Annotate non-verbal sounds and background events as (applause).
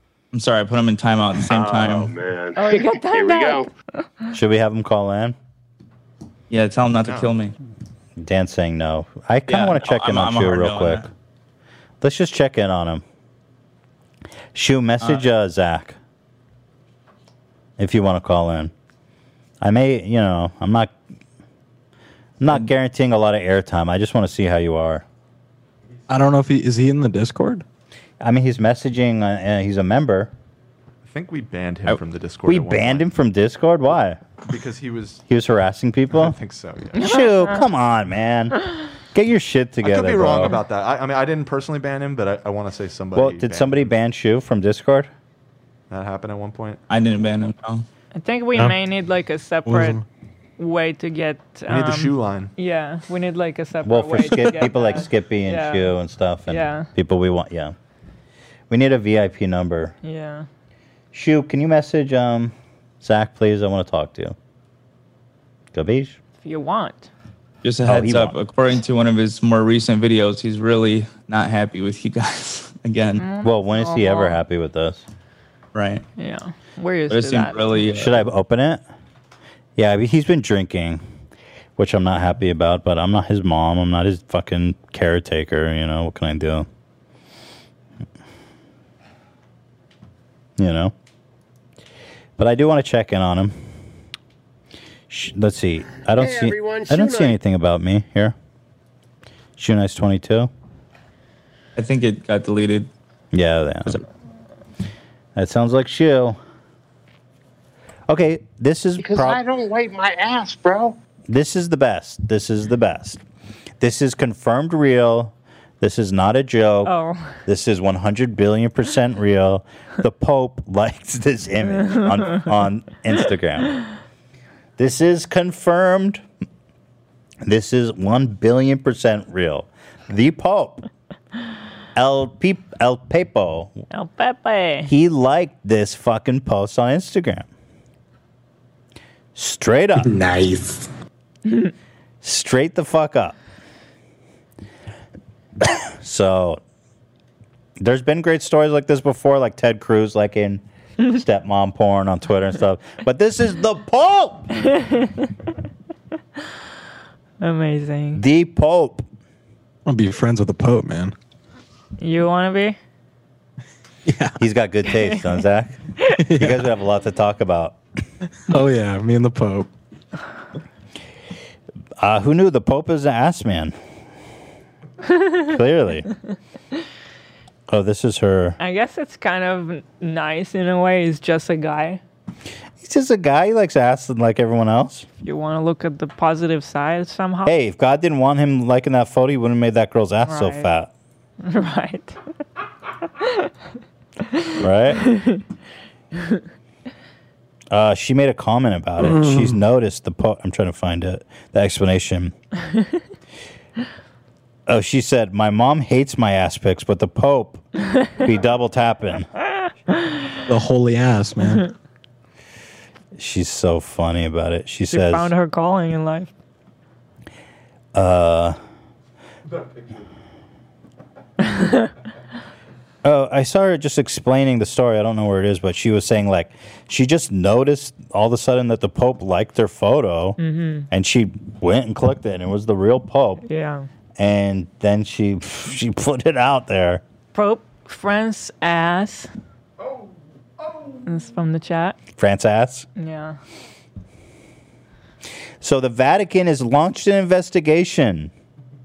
I'm sorry, I put him in timeout at the same time. man. Oh, you got Here we go. (laughs) Should we have him call in? Yeah, tell him not to No. kill me. Dan's saying no. I kind of Yeah, want to check no, in I'm- on I'm a Shu hard real no on quick. Let's just check in on him. Shu, message uh, Zach if you want to call in. I may, you know, I'm not, I'm not guaranteeing a lot of airtime. I just want to see how you are. I don't know if he is he in the Discord. I mean, he's messaging. Uh, uh, he's a member. I think we banned him from the Discord. Oh, We at one banned him from Discord. Why? point because he was. He was harassing people. I think so. Yeah. Shoo, come on, man. (laughs) Get your shit I together. could be wrong bro. about that. I, I mean, I didn't personally ban him, but I, I want to say somebody. Well, did banned somebody ban Shu from Discord? That happened at one point. I didn't ban him. I think we Huh? may need like a separate way to get. We Um, need the shoe line. Yeah, we need like a separate Well, for way to skip, get people like that. Skippy and yeah. Shu and stuff, and Yeah. people we want. Yeah, we need a VIP number. Yeah. Shu, can you message um, Zach, please? I want to talk to you. Gabish. If you want. Just a Oh, he heads up, according to one of his more recent videos, he's really not happy with you guys (laughs) Mm. again. Mm-hmm. Well, when is Uh-huh. he ever normal. happy with us? Right. Yeah. Where is But it seemed that? really. uh, Should I open it? Yeah, I mean, he's been drinking, which I'm not happy about. But I'm not his mom. I'm not his fucking caretaker. You know what can I do? You know. But I do want to check in on him. Sh- Let's see. I don't Hey, see. everyone, I don't Shoe see Knight. anything about me here. Shoe Nice twenty two. I think it got deleted. Yeah, that, that sounds like Shoe. Okay, this is Because prob- I don't wipe my ass, bro. This is the best. This is the best. This is confirmed real. This is not a joke. Oh. This is 100 billion percent real. The Pope (laughs) likes this image on, on Instagram. This is confirmed. This is 1 billion percent real. The Pope, El, Pe- El Pepo, El Pepe. he liked this fucking post on Instagram. Straight up. Nice. Straight the fuck up. so there's been great stories like this before, like Ted Cruz, like in stepmom porn on Twitter and stuff. But this is the Pope. Amazing. The Pope. I'll be friends with the Pope, man. You want to be? (laughs) He's got good taste, huh, Zach? You guys would have a lot to talk about. Oh yeah, me and the Pope. Uh, who knew the Pope is an ass man? Clearly. Oh, this is her. I guess it's kind of n- nice in a way. He's just a guy. He's just a guy. He likes ass like everyone else. If you want to look at the positive side somehow. Hey, if God didn't want him liking that photo, he wouldn't have made that girl's ass so Right. fat. (laughs) Right. right? Uh, she made a comment about it. Mm-hmm. She's noticed the po- I'm trying to find it. (laughs) The explanation. oh, she said, "My mom hates my ass pics, but the Pope (laughs) be double tapping." The holy ass, man. She's so funny about it. She, She says, found her calling in life. Uh, (laughs) oh, I saw her just explaining the story. I don't know where it is, but she was saying like she just noticed all of a sudden that the Pope liked their photo, Mhm. and she went and clicked it, and it was the real Pope. Yeah. And then she (laughs) she put it out there. Pope France ass. That's from the chat. France ass. Yeah. So the Vatican has launched an (laughs) investigation